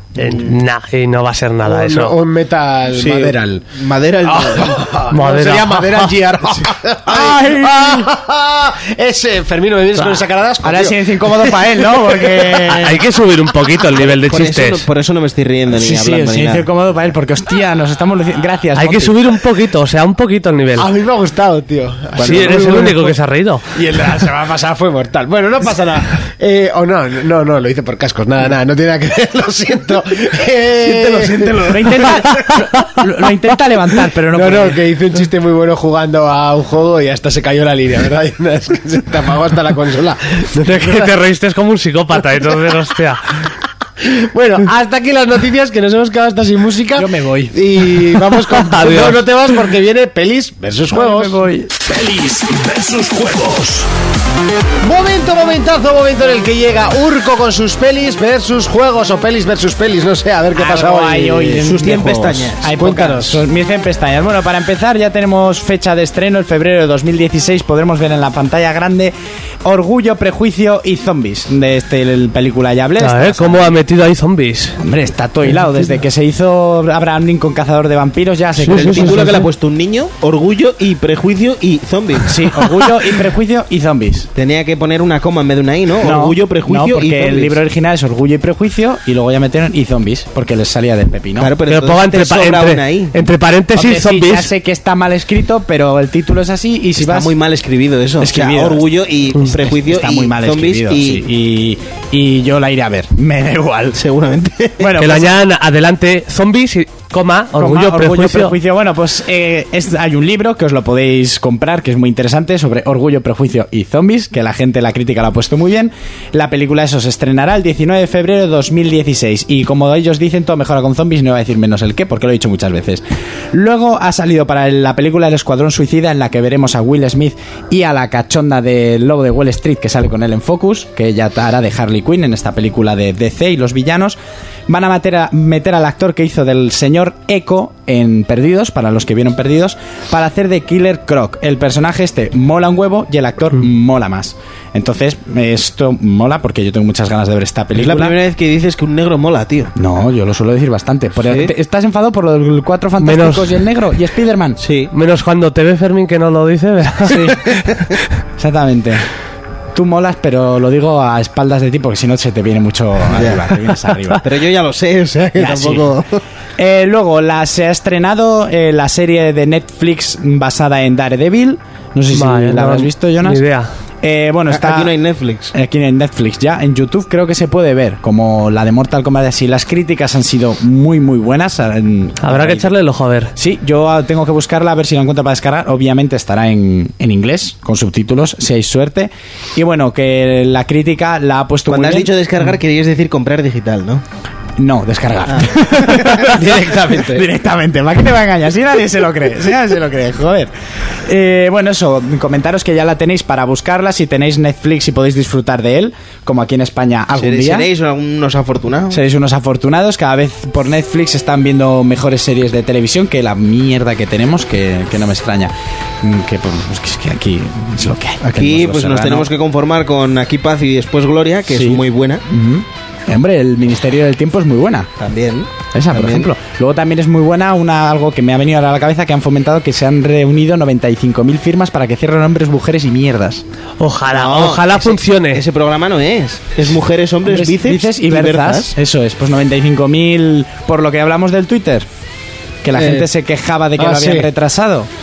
Eh, nah, y no va a ser nada un, eso. un metal sí, maderal. Madera al- Madera. Sería madera GR. Ese, Fermino, me vienes con esa cara de asco, Ahora tío. sí es incómodo para él, ¿no? Porque. Hay que subir un poquito el nivel de Por eso, no, chistes. por eso no me estoy riendo ni Sí, sí, el hablando ni silencio nada. incómodo para él, porque hostia, nos estamos luci- Gracias. Hay que Monty. subir un poquito, o sea, un poquito el nivel. A mí me ha gustado, tío. Sí, eres el único que se ha reído. Y el de la semana pasada fue mortal. Bueno, no pasa nada. Eh, o no, no, no, lo hice por cascos. Nada, nada, no tiene nada que ver. Lo siento. Eh, Siéntelo, siéntelo. Lo intenta, lo- lo intenta levantar, pero no, No, no, puede. que hice un chiste muy bueno jugando a un juego y hasta se cayó la línea, ¿verdad? Es que se te apagó hasta la consola. De que te reíste es como un psicópata, entonces, hostia. Bueno, hasta aquí las noticias que nos hemos quedado hasta sin música. Yo me voy. Y vamos con. Adiós. No, no te vas porque viene pelis versus juegos. Pelis versus juegos. Momento, momentazo, momento en el que llega Urco con sus pelis versus juegos o pelis versus pelis, no sé, a ver qué pasa Algo hoy. hay hoy en Sus de 100 juegos. pestañas. Hay Cuéntanos. pocas. Sus 100 pestañas. Bueno, para empezar ya tenemos fecha de estreno, el febrero de 2016. Podremos ver en la pantalla grande Orgullo, Prejuicio y Zombies de este el- película ya hablé. A Esta ver cómo ha metido ahí zombies. Hombre, está todo hilado. Desde que se hizo Abraham Lincoln Cazador de Vampiros ya se... Sí, sí, El sí, título que sí, le sí. ha puesto un niño, Orgullo y Prejuicio y Zombies. Sí, Orgullo y Prejuicio y Zombies. Tenía que poner una coma en vez de una I, ¿no? No, Orgullo, Prejuicio no, y porque el Zombies. libro original es Orgullo y Prejuicio y luego ya metieron y Zombies, porque les salía del pepino. Claro, pero, Pero entonces ponga te entre, pa- sobra entre- una I. entre paréntesis Hombre, sí, ya zombies. sé que está mal escrito, pero el título es así y si Está vas... muy mal escribido eso. O sea, Escribido. orgullo y prejuicio está y muy mal zombies escribido, y sí, y, y yo la iré a ver. Me da igual. seguramente. Bueno, que lo pues- añadan adelante zombies y coma, Coma, orgullo, prejuicio. Bueno, pues eh, es- hay un libro que os lo podéis comprar, que es muy interesante, sobre orgullo, prejuicio y zombies, que la gente, la crítica la ha puesto muy bien. La película eso se estrenará el 19 de febrero de 2016. Y como ellos dicen, todo mejora con zombies, no va a decir menos el qué, porque lo he dicho muchas veces. Luego ha salido para la película El Escuadrón Suicida, en la que veremos a Will Smith y a la cachonda del Lobo de Wall Street, que sale con él en Focus, que ella hará de Harley Quinn en esta película de DC y los villanos. Van a meter, a meter al actor que hizo del señor Echo en Perdidos, para los que vieron Perdidos, para hacer de Killer Croc. El personaje este mola un huevo y el actor Mm. mola más. Entonces, esto mola porque yo tengo muchas ganas de ver esta Es película. la primera vez que dices que un negro mola, tío. No, yo lo suelo decir bastante. Por el- Sí. te- ¿Estás enfadado por lo del Cuatro Fantásticos Menos- y el Negro y Spider-Man? Sí. Menos cuando te ve Fermín que no lo dice, ¿verdad? Sí, exactamente. Tú molas, pero lo digo a espaldas de ti porque si no se te viene mucho arriba, te vienes arriba. Pero yo ya lo sé, o sea que Ya, sí. tampoco. Eh, luego, la, se ha estrenado eh, la serie de Netflix basada en Daredevil. No sé si la Vale, no, habrás visto, Jonas. Ni idea. Eh, bueno, está... Aquí no hay Netflix. Aquí en Netflix ya, en YouTube creo que se puede ver, como la de Mortal Kombat así. Las críticas han sido muy, muy buenas. en- Habrá que echarle el ojo a ver. Sí, yo ah, tengo que buscarla a ver si la encuentro para descargar. Obviamente estará en, en inglés, con subtítulos, si hay suerte. Y bueno, que la crítica la ha puesto muy Cuando has bien. dicho descargar, querías decir comprar digital, ¿no? No, descargar. Directamente. Ah. Directamente. ¿Para qué te va a engañar? Si nadie se lo cree. Si nadie se lo cree, joder. Eh, bueno, eso. Comentaros que ya la tenéis para buscarla. Si tenéis Netflix y podéis disfrutar de él, como aquí en España algún ¿Sere- día. ¿Seréis algunos afortunados? Seréis unos afortunados, cada vez por Netflix están viendo mejores series de televisión que la mierda que tenemos, que, que no me extraña. Mm, Que, pues, que es que aquí es lo que hay. Aquí Tenemos Los pues nos Serrano. tenemos que conformar con Aquí Paz y después Gloria, que Sí. es muy buena. Ujú. Hombre, el Ministerio del Tiempo es muy buena. También. Esa, por También. ejemplo. Luego también es muy buena una algo que me ha venido ahora a la cabeza, que han fomentado que se han reunido 95.000 firmas para que cierren hombres, mujeres y mierdas. Ojalá, No, ojalá ese- funcione. Ese programa no es. Es mujeres, hombres, Hombres, bíceps, y berzas. Eso es, pues 95.000 por lo que hablamos del Twitter. Que la Eh, gente se quejaba de que ah, lo habían sí. retrasado.